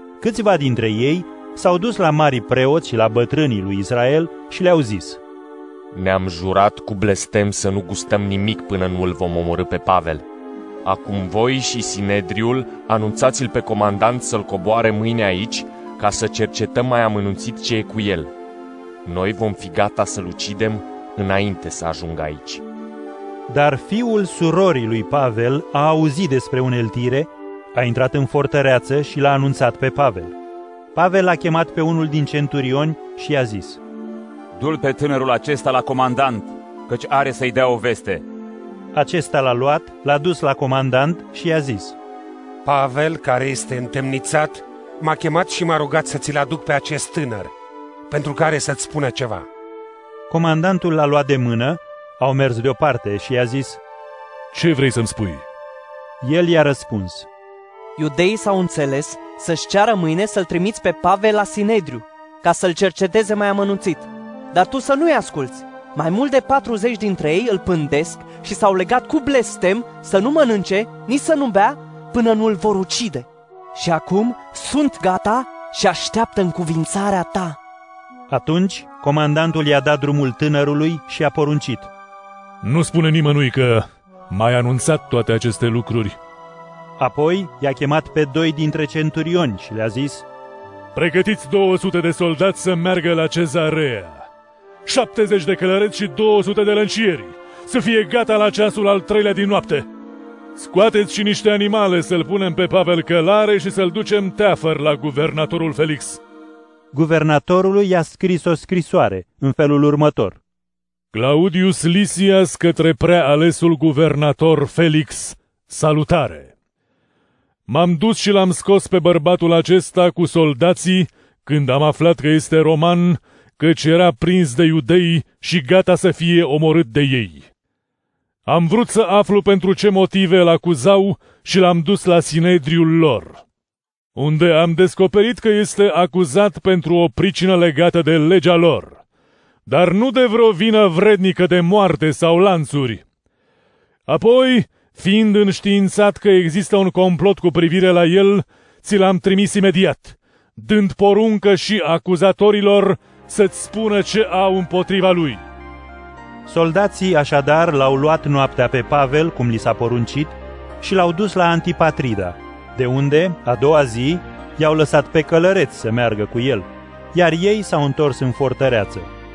Câțiva dintre ei s-au dus la marii preoți și la bătrânii lui Israel și le-au zis, Ne-am jurat cu blestem să nu gustăm nimic până nu îl vom omorâ pe Pavel. Acum voi și Sinedriul anunțați-l pe comandant să-l coboare mâine aici, ca să cercetăm mai amănunțit ce e cu el. Noi vom fi gata să-l ucidem înainte să ajungă aici. Dar fiul surorii lui Pavel a auzit despre uneltire, a intrat în fortăreață și l-a anunțat pe Pavel. Pavel a chemat pe unul din centurioni și i-a zis, Dul pe tânărul acesta la comandant, căci are să-i dea o veste. Acesta l-a luat, l-a dus la comandant și i-a zis, Pavel, care este întemnițat, m-a chemat și m-a rugat să ți-l aduc pe acest tânăr, pentru care să-ți spună ceva. Comandantul l-a luat de mână, au mers deoparte și i-a zis, Ce vrei să-mi spui? El i-a răspuns, Iudeii s-au înțeles să-și ceară mâine să-l trimiți pe Pavel la Sinedriu, ca să-l cerceteze mai amănunțit. Dar tu să nu-i asculți. Mai mult de 40 dintre ei îl pândesc și s-au legat cu blestem să nu mănânce, nici să nu bea, până nu-l vor ucide. Și acum sunt gata și așteaptă încuvințarea ta. Atunci, comandantul i-a dat drumul tânărului și a poruncit. Nu spune nimănui că m-ai anunțat toate aceste lucruri. Apoi i-a chemat pe doi dintre centurioni și le-a zis, Pregătiți 200 de soldați să meargă la cezarea. 70 de călăreți și 200 de lăncieri. Să fie gata la ceasul al treilea din noapte. Scoateți și niște animale să-l punem pe Pavel călare și să-l ducem teafăr la guvernatorul Felix. Guvernatorului i-a scris o scrisoare în felul următor. Claudius Lisias către prea alesul guvernator Felix, salutare! M-am dus și l-am scos pe bărbatul acesta cu soldații când am aflat că este roman, căci era prins de iudei și gata să fie omorât de ei. Am vrut să aflu pentru ce motive îl acuzau și l-am dus la sinedriul lor, unde am descoperit că este acuzat pentru o pricină legată de legea lor, dar nu de vreo vină vrednică de moarte sau lanțuri. Apoi, fiind înștiințat că există un complot cu privire la el, ți l-am trimis imediat, dând poruncă și acuzatorilor să-ți spună ce au împotriva lui. Soldații așadar l-au luat noaptea pe Pavel, cum li s-a poruncit, și l-au dus la Antipatrida, de unde, a doua zi, i-au lăsat pe călăreți să meargă cu el, iar ei s-au întors în fortăreață.